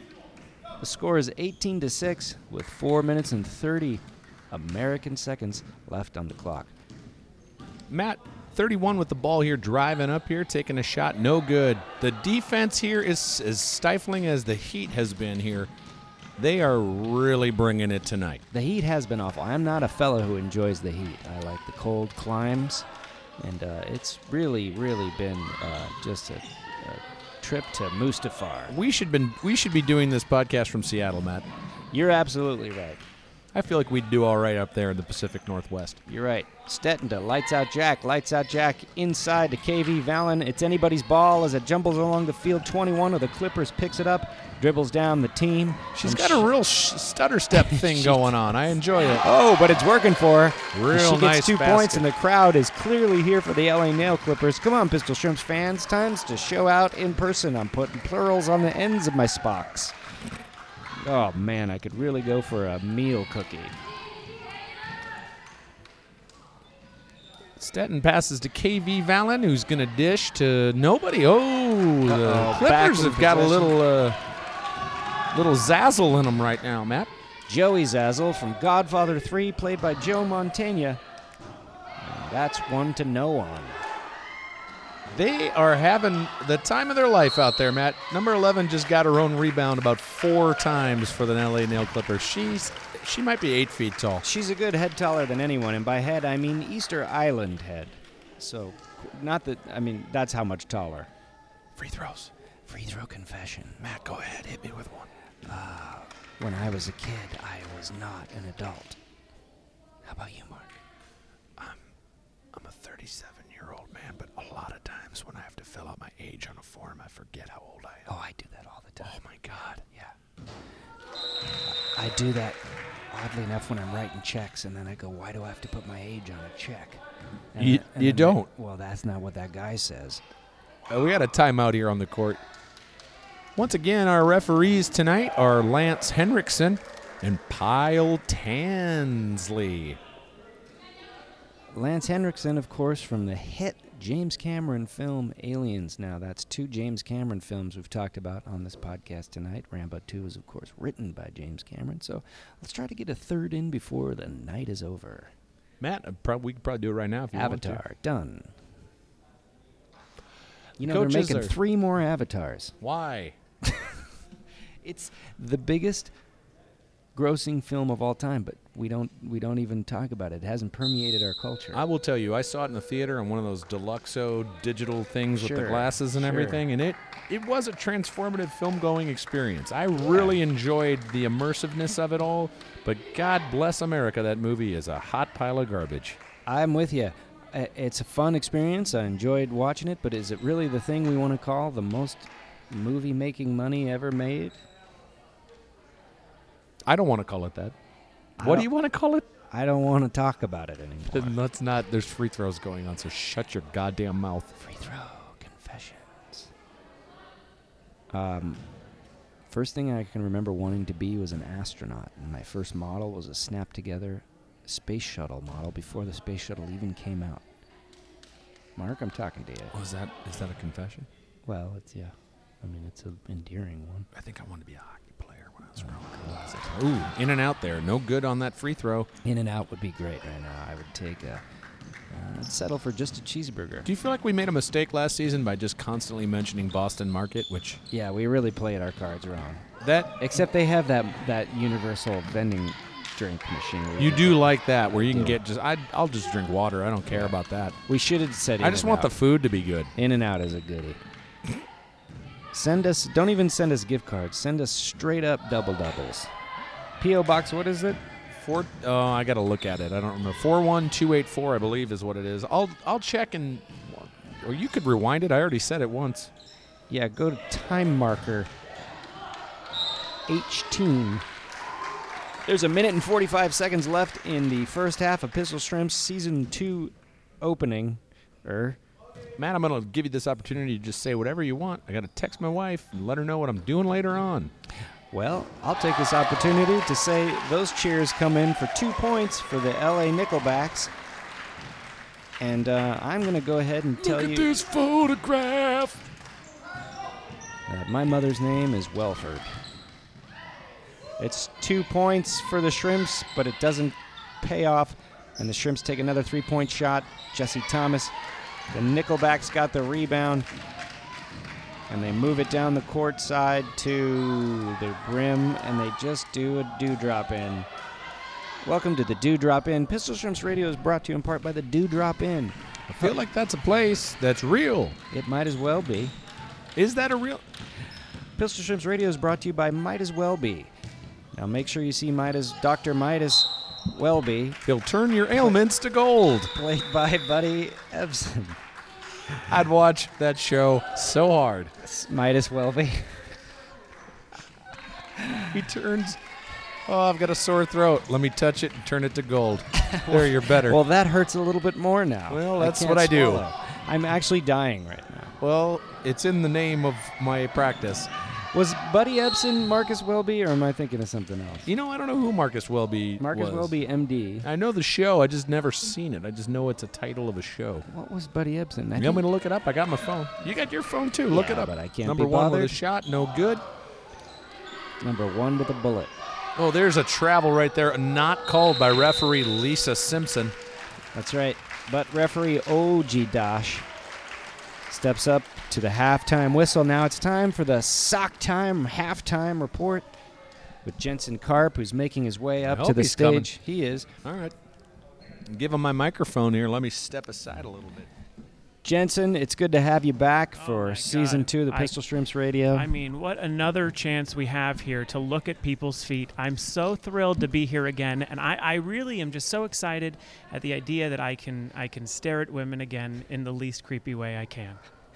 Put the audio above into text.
The score is 18 to 6 with 4 minutes and 30 American seconds left on the clock. Matt, 31 with the ball here, driving up here, taking a shot, no good. The defense here is as stifling as the heat has been here. They are really bringing it tonight. The heat has been awful. I'm not a fellow who enjoys the heat. I like the cold climbs, and uh, it's really, really been uh, just a, a trip to Mustafar. We should been we should be doing this podcast from Seattle, Matt. You're absolutely right. I feel like we'd do all right up there in the Pacific Northwest. You're right. Stetton to lights out Jack. Lights out Jack inside to KV Vallon. It's anybody's ball as it jumbles along the field. 21 of the Clippers picks it up, dribbles down the team. She's and got sh- a real sh- stutter step thing going on. I enjoy it. Oh, but it's working for her. Real she gets nice two basket. points, and the crowd is clearly here for the LA Nail Clippers. Come on, Pistol Shrimps fans, times to show out in person. I'm putting plurals on the ends of my spocks. Oh man, I could really go for a meal cookie. Stetton passes to KV Vallon, who's going to dish to nobody. Oh, Uh-oh, the back Clippers in have got a possession. little uh, little zazzle in them right now, Matt. Joey Zazzle from Godfather 3, played by Joe Montana. And that's one to know on. They are having the time of their life out there, Matt. Number 11 just got her own rebound about four times for the LA Nail Clipper. She's she might be 8 feet tall. She's a good head taller than anyone, and by head I mean Easter Island head. So, not that, I mean, that's how much taller. Free throws. Free throw confession. Matt, go ahead. Hit me with one. Uh, When I was a kid, I was not an adult. How about you, Mark? I'm a 37-year-old man, but a lot of times when I have to fill out my age on a form, I forget how old I am. Oh, I do that all the time. Oh my god. Yeah. I do that oddly enough when I'm writing checks, and then I go, why do I have to put my age on a check? And You- then- and you then I- don't. well, that's not what that guy says. Uh, we got a timeout here on the court. Once again, our referees tonight are Lance Henriksen and Pyle Tansley. Lance Henriksen, of course, from the hit James Cameron film Aliens. Now, that's two James Cameron films we've talked about on this podcast tonight. Rambo 2 is, of course, written by James Cameron. So let's try to get a third in before the night is over. Matt, uh, prob- we could probably do it right now if you want to. Avatar, done. You know, Coaches they're making are- three more avatars. Why? It's the biggest grossing film of all time, but we don't we don't even talk about it. It hasn't permeated our culture. I will tell you, I saw it in the theater on one of those deluxo digital things with Sure, the glasses and sure. everything, and it it was a transformative film going experience. I really enjoyed the immersiveness of it all, but God bless America, that movie is a hot pile of garbage. I'm with you. It's a fun experience. I enjoyed watching it, but is it really the thing we want to call the most movie making money ever made? I don't want to call it that. I What do don't- you want to call it? I don't want to talk about it anymore. Then let's not. There's free throws going on, so shut your goddamn mouth. Free throw confessions. Um, first thing I can remember wanting to be was an astronaut, and my first model was a snap together space shuttle model before the space shuttle even came out. Mark, I'm talking to you. Was that is that a confession? Well, it's yeah. I mean, it's an endearing one. I think I wanted to be a hockey player when I was growing up. Ooh, in and out there. No good on that free throw. In and out would be great right now. I would take a. Uh, I'd settle for just a cheeseburger. Do you feel like we made a mistake last season by just constantly mentioning Boston Market, which Yeah, we really played our cards wrong. that Except they have that that universal vending drink machine. where you can- do like that, where you can get just I I'll just drink water. I don't care about that. We should have said. I just want the food to be good. In and out is a goodie. Send us. Don't even send us gift cards. Send us straight up double doubles. PO box. What is it? Four oh, I gotta look at it. I don't remember. Four one two eight four, I believe, is what it is. I'll I'll check and or you could rewind it. I already said it once. Yeah, go to time marker 18. There's a minute and 45 seconds left in the first half of Pistol Shrimp's season 2 opening. Er, Matt, I'm gonna give you this opportunity to just say whatever you want. I gotta text my wife and let her know what I'm doing later on. well, I'll take this opportunity to say those cheers come in for two points for the LA Nickelbacks. And uh, I'm going to go ahead and tell you photograph. that Uh, my mother's name is Welford. It's two points for the Shrimps, but it doesn't pay off. And the Shrimps take another three point shot. Jesse Thomas. The Nickelbacks got the rebound. And they move it down the court side to the brim, and they just do a dewdrop in. Welcome to the Dewdrop In. Pistol Shrimps Radio is brought to you in part by the Dewdrop In. I feel like that's a place that's real. It might as well be. Is that a real? Pistol Shrimps Radio is brought to you by Might As Well Be. Now make sure you see Midas, Dr. Midas Wellbe, He'll turn your ailments to gold. played by Buddy Ebsen. I'd watch that show so hard. Midas Wellbe. He turns. Oh, I've got a sore throat. Let me touch it and turn it to gold. There, you're better. Well, that hurts a little bit more now. Er Well, that's can't what I do. swallow. I'm actually dying right now. Well, it's in the name of my practice. Was Buddy Ebsen Marcus Wellbe, or am I thinking of something else? You know, I don't know who Marcus Welby Marcus was. Welby, MD. I know the show. I just never seen it. I just know it's a title of a show. What was Buddy Ebsen? I You want me think- to look it up? I got my phone. You got your phone too. look Yeah, it up. but I can't Number be one with a bothered. shot, no good. number one with a bullet. Oh, there's a travel right there, not called by referee Lisa Simpson. That's right. But referee Oji Dash steps up to the halftime whistle. Now it's time for the sock time halftime report with Jensen Karp, who's making his way up I to hope the he's coming. stage. He is. All right. Give him my microphone here. Let me step aside a little bit. Jensen, it's good to have you back for Oh my season God. two of the I- Pistol Shrimps Radio. I mean, what another chance we have here to look at people's feet. I'm so thrilled to be here again, and I, I really am just so excited at the idea that I can I can stare at women again in the least creepy way I can.